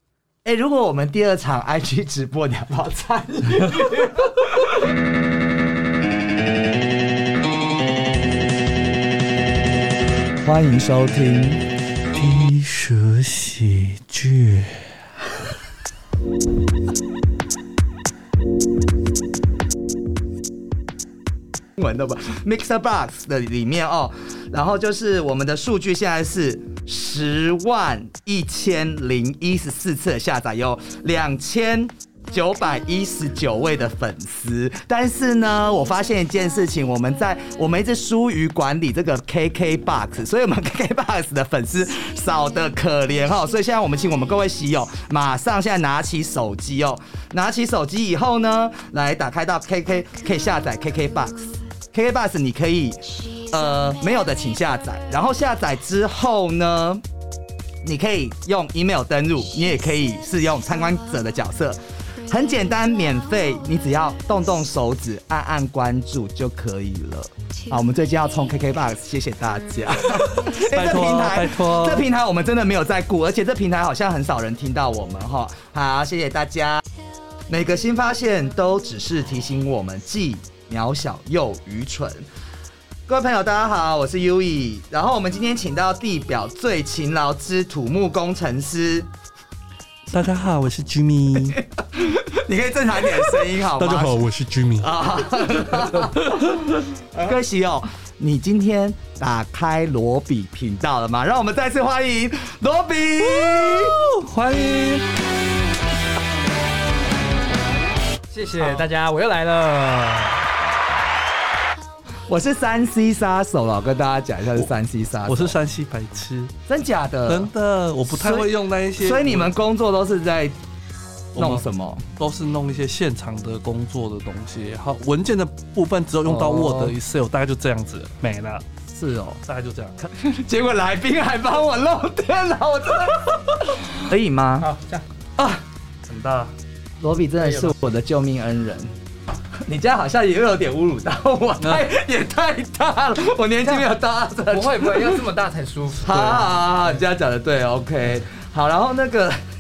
哎、如果我们第二场 IG 直播，你要不要参与？欢迎收听，医学喜剧。闻的吧，Mixer Box 的里面哦。然后就是我们的数据现在是十万一千零一十四次的下载，有两千。九百一十九位的粉丝，但是呢，我发现一件事情，我们在我们一直疏于管理这个 KK Box，所以我们 KK Box 的粉丝少的可怜哈、哦，所以现在我们请我们各位喜友马上现在拿起手机哦，拿起手机以后呢，来打开到 KK 可以下载 KK Box。KK Bus 你可以，呃，没有的请下载，然后下载之后呢，你可以用 email 登录，你也可以是用参观者的角色，很简单，免费，你只要动动手指，按按关注就可以了。好，我们最近要冲 KK Bus，谢谢大家。嗯 拜托哎这平台拜托这平台我们真的没有在顾，而且这平台好像很少人听到我们哈。好，谢谢大家。每个新发现都只是提醒我们既渺小又愚蠢。各位朋友，大家好，我是 U E。然后我们今天请到地表最勤劳之土木工程师， 大家好，我是 Jimmy。你可以正常一点的声音好吗？ 大家好，我是 Jimmy。啊！各位喜友，你今天打开罗比频道了吗？让我们再次欢迎罗比。欢迎。谢谢大家，我又来了。我是三 C 杀手了，我跟大家讲一下是三 C 杀手。我是山西白痴，真假的？真的，我不太会用那一些，呃所以你们工作都是在我们弄什么？都是弄一些现场的工作的东西，好，文件的部分只有用到哦 Word、Excel，大概就这样子，没了，是哦，大概就这样。结果来宾还帮我弄电脑，我真的可以吗？好，这样啊，很大，罗比真的是我的救命恩人。你这样好像也有点侮辱到我，太也太大了，我年纪没有到这。不会不会，要这么大才舒服。好好好好，你这样讲的对，OK。好，然后那个